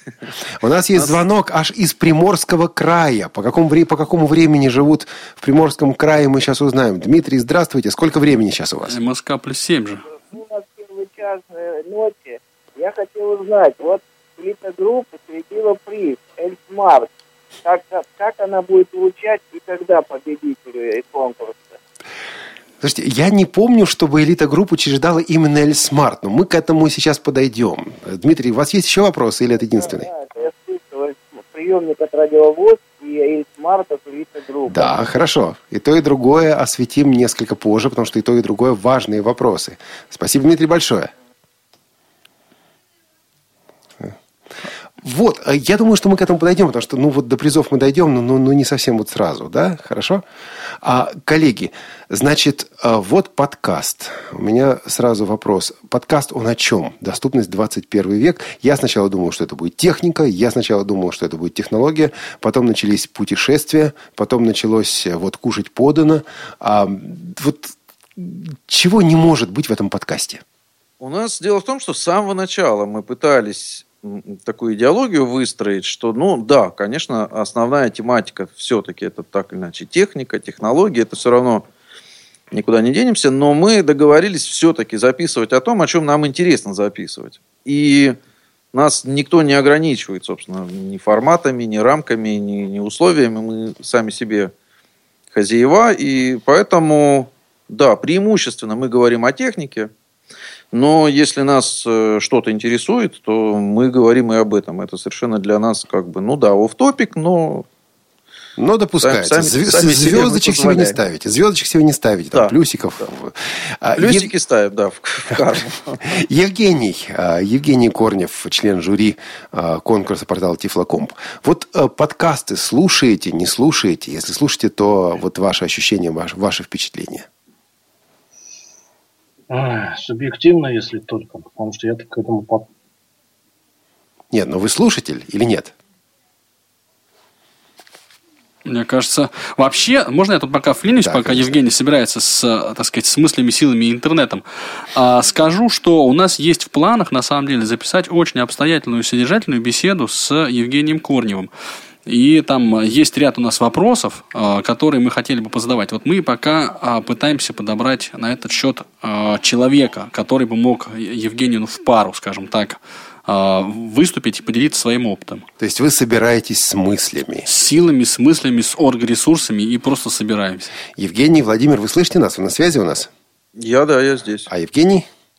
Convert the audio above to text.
У нас есть звонок аж из Приморского края. По какому, по какому времени живут в Приморском крае, мы сейчас узнаем. Дмитрий, здравствуйте. Сколько времени сейчас у вас? МСК плюс 7 же. У нас первый час ночи. Я хотел узнать, вот элита группы светила приз Эльсмарт как, как она будет получать и когда победителю конкурса. Слушайте, я не помню, чтобы элита групп учреждала именно Эльсмарт, но мы к этому сейчас подойдем. Дмитрий, у вас есть еще вопросы или это единственный? Да, да, это я слышал. Приемник от радиовоз и Эльсмарт от элита групп. Да, хорошо. И то, и другое осветим несколько позже, потому что и то, и другое важные вопросы. Спасибо, Дмитрий, большое. Вот, э, я думаю, что мы к этому подойдем, потому что, ну, вот до призов мы дойдем, но ну, ну, не совсем вот сразу, да? Хорошо? А, коллеги, значит, э, вот подкаст. У меня сразу вопрос. Подкаст, он о чем? Доступность 21 век. Я сначала думал, что это будет техника, я сначала думал, что это будет технология, потом начались путешествия, потом началось э, вот кушать подано. А, вот чего не может быть в этом подкасте? У нас дело в том, что с самого начала мы пытались такую идеологию выстроить, что, ну да, конечно, основная тематика все-таки это так или иначе техника, технологии, это все равно никуда не денемся, но мы договорились все-таки записывать о том, о чем нам интересно записывать. И нас никто не ограничивает, собственно, ни форматами, ни рамками, ни, ни условиями. Мы сами себе хозяева, и поэтому, да, преимущественно мы говорим о технике, но если нас э, что-то интересует, то мы говорим и об этом. Это совершенно для нас как бы, ну да, оф топик но но допускается. Сами, сами Звездочек себе, не ставите. Звездочек себе не ставите. Там, да, плюсиков. Да. А, Плюсики Ев... ставим, да, в, в карму. Евгений, а, Евгений Корнев, член жюри конкурса портала Тифлокомп. Вот подкасты слушаете, не слушаете? Если слушаете, то вот ваши ощущения, ваши, ваши впечатления. Субъективно, если только, потому что я к этому... Нет, но вы слушатель или нет? Мне кажется, вообще, можно я тут пока вклинюсь, да, пока конечно. Евгений собирается с, так сказать, с мыслями, силами и интернетом. А, скажу, что у нас есть в планах, на самом деле, записать очень обстоятельную и содержательную беседу с Евгением Корневым. И там есть ряд у нас вопросов, а, которые мы хотели бы позадавать. Вот мы пока а, пытаемся подобрать на этот счет а, человека, который бы мог Евгению в пару, скажем так, выступить и поделиться своим опытом. То есть вы собираетесь с мыслями? С силами, с мыслями, с оргресурсами и просто собираемся. Евгений, Владимир, вы слышите нас? Вы на связи у нас? Я, да, я здесь. А Евгений?